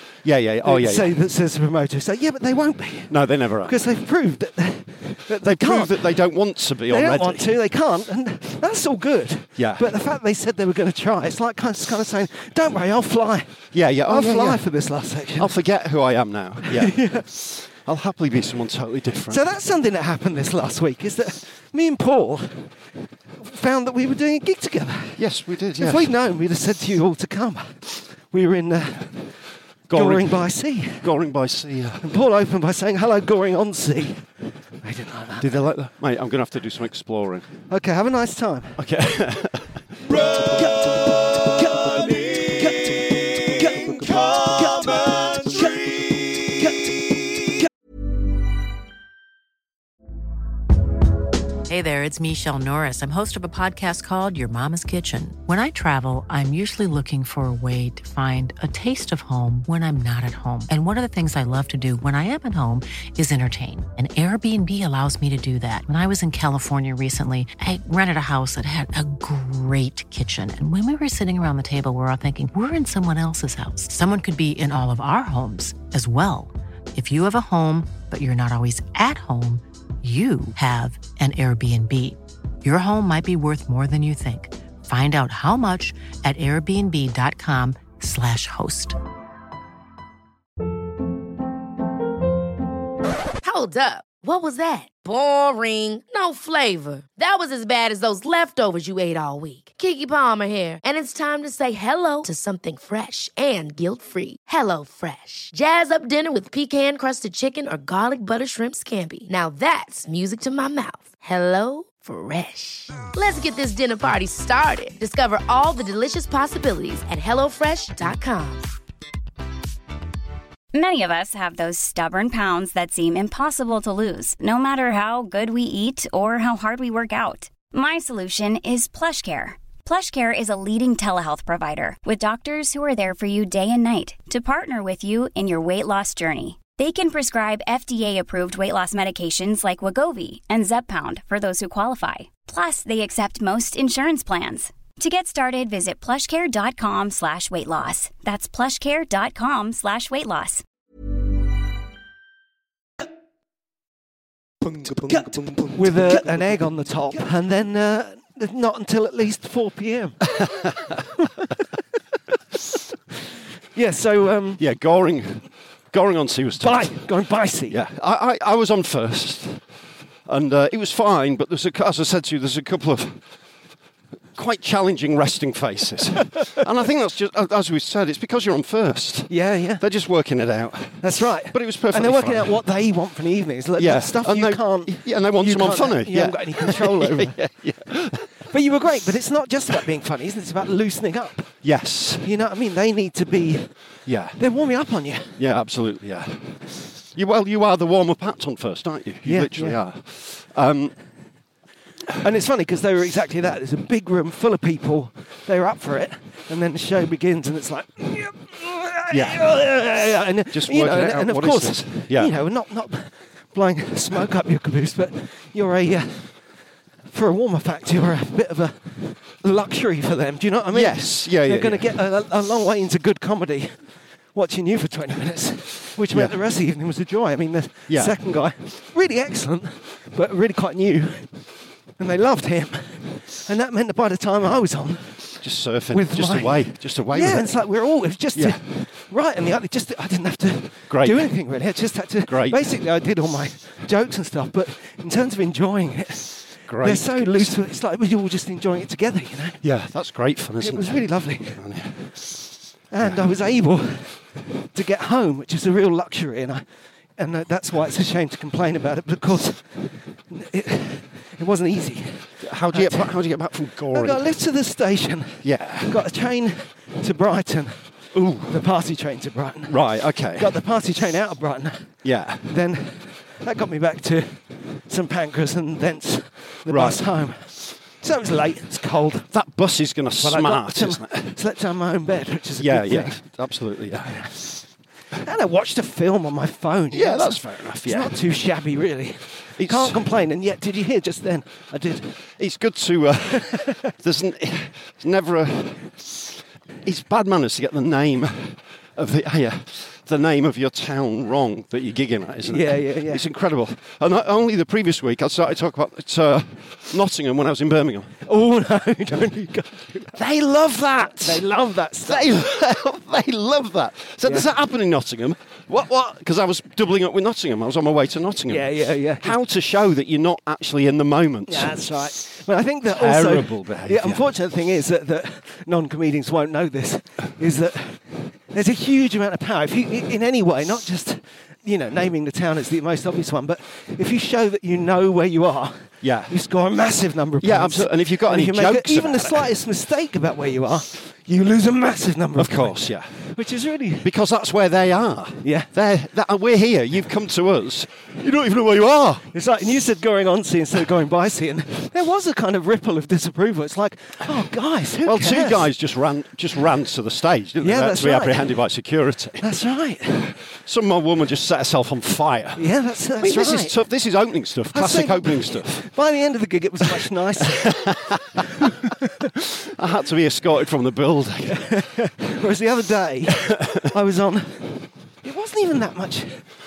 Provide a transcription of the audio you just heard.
yeah, yeah, yeah. Oh, yeah. Say yeah. that says the promoter. Say yeah, but they won't be No, they never are. because they've proved that they, that they, They prove can't. that they don't want to be they already. don't want to. They can't, and that's all good. Yeah. But the fact they said they were going to try, it's like kind of, kind of saying, "Don't worry, I'll fly. Yeah, yeah. Oh, I'll yeah, fly yeah. for this last section." I'll forget who I am now. Yeah. I'll happily be someone totally different. So that's something that happened this last week is that me and Paul found that we were doing a gig together. yes, we did. If Yes. we'd known, we'd have said to you all to come. We were in uh, Goring by Sea. Goring by sea. uh, yeah. And Paul opened by saying, Hello, Goring on Sea. I didn't like that. Did they like that? Mate, I'm going to have to do some exploring. Okay, have a nice time. Okay. Hey there, it's Michelle Norris. I'm host of a podcast called Your Mama's Kitchen. When I travel, I'm usually looking for a way to find a taste of home when I'm not at home. And one of the things I love to do when I am at home is entertain. And Airbnb allows me to do that. When I was in California recently, I rented a house that had a great kitchen. And when we were sitting around the table, we're all thinking, we're in someone else's house. Someone could be in all of our homes as well. If you have a home, but you're not always at home, you have an Airbnb. Your home might be worth more than you think. Find out how much at airbnb.com/slash host. Hold up. What was that? Boring. No flavor. That was as bad as those leftovers you ate all week. Kiki Palmer here, and it's time to say hello to something fresh and guilt-free. Hello Fresh. Jazz up dinner with pecan-crusted chicken or garlic butter shrimp scampi. Now that's music to my mouth. Hello Fresh. Let's get this dinner party started. Discover all the delicious possibilities at hellofresh.com. Many of us have those stubborn pounds that seem impossible to lose, no matter how good we eat or how hard we work out. My solution is PlushCare. PlushCare is a leading telehealth provider with doctors who are there for you day and night to partner with you in your weight loss journey. They can prescribe FDA-approved weight loss medications like Wagovi and Zepbound for those who qualify. Plus, they accept most insurance plans. To get started, visit plushcare.com slash weight loss. That's plushcare.com slash weight loss. With a, an egg on the top, and then uh, not until at least 4 pm. yeah, so um, yeah, Goring. Goring on sea was tough. bye, going by sea. Yeah, I, I, I was on first, and uh, it was fine. But there's a, cou- as I said to you, there's a couple of quite challenging resting faces, and I think that's just as we said, it's because you're on first. Yeah, yeah. They're just working it out. That's right. But it was And perfectly they're working fine. out what they want from the evening. It's like Yeah. stuff And you they- can't. yeah, and they want you someone can't- funny. You Yeah. haven't got any control over. But you were great. But it's not just about being funny, isn't it? It's about loosening up. Yes. You know what I mean? They need to be. Yeah. They're warming up on you. Yeah. Absolutely. Yeah. You, well, you are the warm-up act on first, aren't you? You Yeah, literally yeah. are. Um, And it's funny because they were exactly that. There's a big room full of people. They were up for it, and then the show begins, and it's like. Yeah. And, Just you know, working it and, out, and of what is course, this? Yeah. you know, not not blowing smoke up your caboose, but you're a. Uh, for a warmer fact, you're a bit of a luxury for them. Do you know what I mean? Yes, yeah, They're yeah, going to yeah. get a, a long way into good comedy watching you for 20 minutes, which meant Yeah. the rest of the evening was a joy. I mean, the Yeah. second guy, really excellent, but really quite new, and they loved him. And that meant that by the time I was on, just surfing. With just my- away. Just away. yeah, with it. it's like we're all it was just Yeah. right, and the other just I didn't have to Great. do anything really. I just had to Great. basically I did all my jokes and stuff, but in terms of enjoying it, Great. they're so loose. It's like we were all just enjoying it together, you know. yeah, that's great fun, isn't It it? was really lovely, and I was able to get home, which is a real luxury, and I and uh, that's why it's a shame to complain about it. But of course, it, it wasn't easy. How do you get back, how do you get back from I Goring? got a lift to the station. Yeah. Got a train to Brighton. Ooh. The party train to Brighton. Right. Okay. Got the party train out of Brighton. yeah. Then that got me back to St Pancras and thence the Right. bus home. So it was late, it's cold. That bus is going to But I smart, got to- isn't it? Slept on my own bed, which is a Yeah. good Yeah. thing. Absolutely. Yeah. And I watched a film on my phone. you Yeah, know, that's it's- fair enough, It's yeah. not too shabby, really. You It's- Can't complain. And yet, did you hear just then? I did. It's good to. Uh, there's, n- there's never a. It's bad manners to get the name of the yeah, the name of your town wrong that you're gigging at, isn't Yeah, it? yeah, yeah. It's incredible. And I, only the previous week I started talking about uh, Nottingham when I was in Birmingham. Oh no! Don't you go. They love that. They love that stuff. They, they love that. So does that happen in Nottingham? What? What? Because I was doubling up with Nottingham. I was on my way to Nottingham. Yeah, yeah, yeah. How to show that you're not actually in the moment? Yeah, that's right. But I think that also, Terrible behaviour. Yeah, unfortunate thing is that, that non-comedians won't know this. Is that there's a huge amount of power if you, in any way, not just you know naming the town is the most obvious one, but if you show that you know where you are, Yeah. you score a massive number of points. Yeah, absolutely. And if you've got any you make a- jokes even the about it. slightest mistake about where you are, you lose a massive number of, Of course, points. yeah. Which is really Because that's where they are. Yeah. They're, that, uh, we're here. You've come to us. You don't even know where you are. It's like, and you said going on sea instead of going by sea, and there was a kind of ripple of disapproval. It's like, oh, guys, who Well, two cares? guys just ran just ran to the stage, didn't Yeah, they? They had that's to be right. apprehended by security. That's right. Some old woman just set herself on fire. Yeah, that's, that's I mean, right. this is tough. This is opening stuff. I Classic think- opening stuff. By the end of the gig, it was much nicer. I had to be escorted from the building. Whereas the other day, I was on. It wasn't even that much.